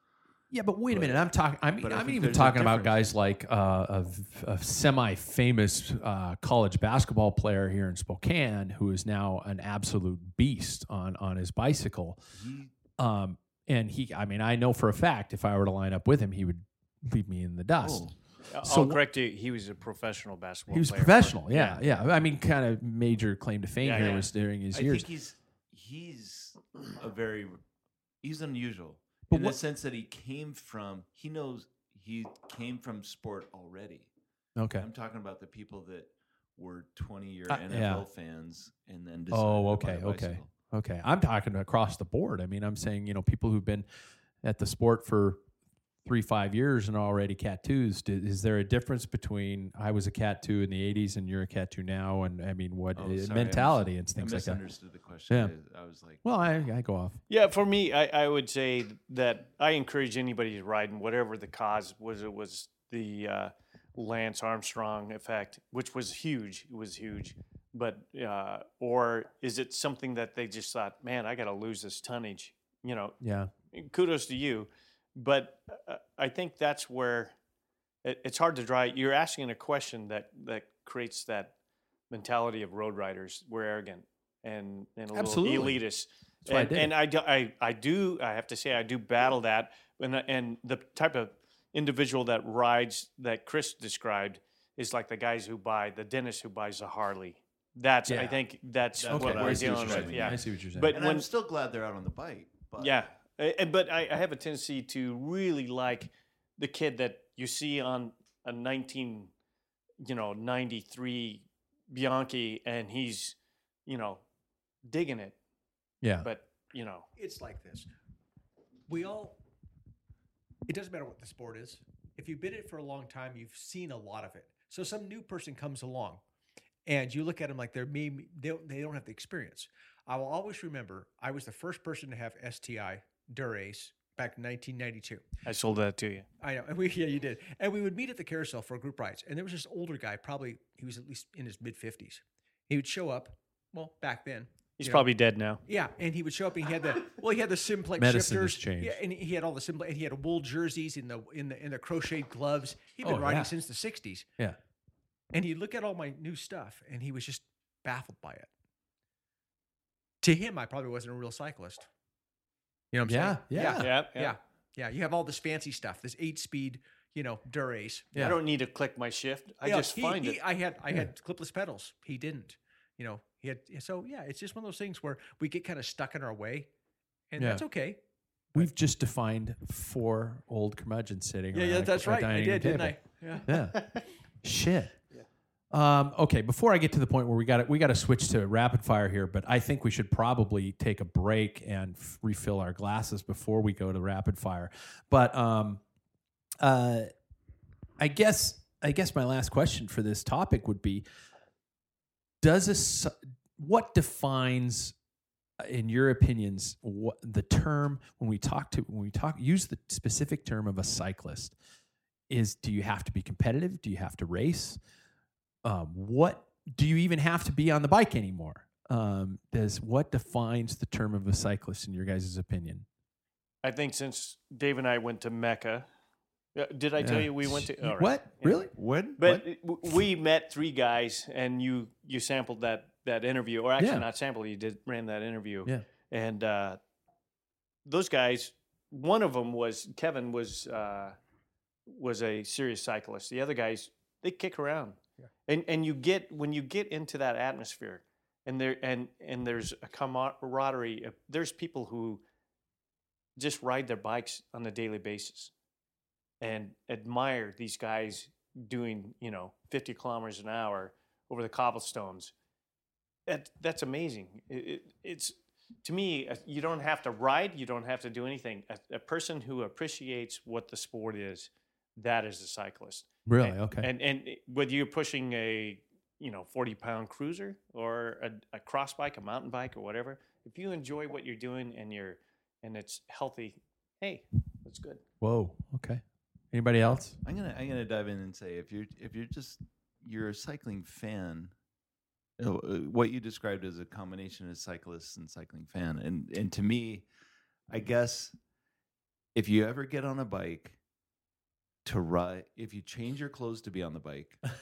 Yeah, but wait a But- minute. I'm talking. I'm, but I I'm think even there's a talking about difference. guys like uh, a, a semi-famous uh, college basketball player here in Spokane, who is now an absolute beast on on his bicycle. He, Um, and he, I mean, I know for a fact if I were to line up with him, he would leave me in the dust. oh, I'll So wh- correct you. He was a professional basketball. he was player. professional. Yeah, yeah, I mean, kind of major claim to fame Yeah, here yeah. was during his I years. think he's he's a very he's unusual But in what- the sense that he came from he knows he came from sport already. okay. I'm talking about the people that were 20 year Uh, NFL yeah. fans and then decided Oh, to buy okay, a okay, bicycle. okay. I'm talking across the board. I mean, I'm saying you know people who've been at the sport for three, five years and already cat twos. D- Is there a difference between I was a cat two in the '80s and you're a cat two now? And I mean, what Oh, i- sorry, I mis- mentality and things I like that? misunderstood the question. I, I was like, Well, I, I go off. Yeah, for me, I, I would say that I encourage anybody to ride in whatever the cause was. It was the uh, Lance Armstrong effect, which was huge. It was huge. But, uh, or is it something that they just thought, man, I got to lose this tonnage? You know, Yeah, kudos to you. But uh, I think that's where it, it's hard to dry. You're asking a question that, that creates that mentality of road riders. We're arrogant and, and a little Absolutely. elitist. That's why I and, did and it. I, do, I, I do, I have to say, I do battle that. And, the- and the type of individual that rides that Chris described is like the guys who buy, the dentist who buys a Harley. That's, I Yeah. think, that's, That's what what I we're was dealing describing. with. Yeah. I see what you're saying. But and when, I'm still glad they're out on the bike. But yeah, A- and, but I, I have a tendency to really like the kid that you see on a nineteen, you know, ninety three Bianchi, and he's, you know, digging it. yeah, But you know, It's like this. We all, it doesn't matter what the sport is. If you've been in it for a long time, you've seen a lot of it. So some new person comes along and you look at them like they're me, they don't, they don't have the experience. I will always remember I was the first person to have STI Durace back in 1992. I sold that to you. I know. And we, yeah, you did. And we would meet at the carousel for group rides. And there was this older guy, probably he was at least in his mid 50s. He would show up, well, back then. He's you know, probably dead now. yeah, and he would show up. And he had the well, he had the simplex Medicine has shifters. Yeah, changed. and he had all the simplex. And he had wool jerseys in the in the in the crocheted gloves. He'd been Oh, riding yeah. since the '60s, yeah. and he'd look at all my new stuff, and he was just baffled by it. To him, I probably wasn't a real cyclist. You know what I'm Yeah, saying? yeah. yeah, Yeah, yeah, yeah. yeah, You have all this fancy stuff, this eight-speed, you know, Durace. Yeah. I don't need to click my shift. I Yeah, just he- find he- it. I had I Yeah. had clipless pedals. He didn't. You know, he had so yeah, it's just one of those things where we get kind of stuck in our way. And Yeah. that's okay. We've just defined four old curmudgeons sitting. around a- a dining room table. Yeah. Yeah. Shit. Um, okay, before I get to the point where we got to we got to switch to rapid fire here, but I think we should probably take a break and f- refill our glasses before we go to rapid fire. But um, uh, I guess I guess my last question for this topic would be: Does a s- what defines, uh, in your opinions, what the term when we talk to when we talk use the specific term of a cyclist? is do you have to be competitive? Do you have to race? Um, what do you even have to be on the bike anymore? Um, does what defines the term of a cyclist in your guys' opinion? I think since Dave and I went to Mecca, Uh, did I tell Yeah. you we went to all right. what Yeah. really? when? But what? w- we met three guys, and you you sampled that that interview, or actually Yeah. not sampled. You did ran that interview, Yeah. and uh, those guys. One of them was Kevin was uh, was a serious cyclist. The other guys they kick around, and and you get when you get into that atmosphere, and there and and there's a camaraderie. uh, There's people who just ride their bikes on a daily basis, and admire these guys doing you know 50 kilometers an hour over the cobblestones that that's amazing it, it, it's to me uh, you don't have to ride you don't have to do anything a, a person who appreciates what the sport is that is a cyclist Really? And- okay. and and it- whether you're pushing a you know 40 pound cruiser or a, a cross bike a mountain bike or whatever if you enjoy what you're doing and you're and it's healthy hey that's good Whoa. Okay. Anybody else? I'm gonna I'm gonna dive in and say if you're if you're just you're a cycling fan, you know, uh, what you described as a combination of cyclist and cycling fan, and and to me, I guess if you ever get on a bike to ride, if you change your clothes to be on the bike,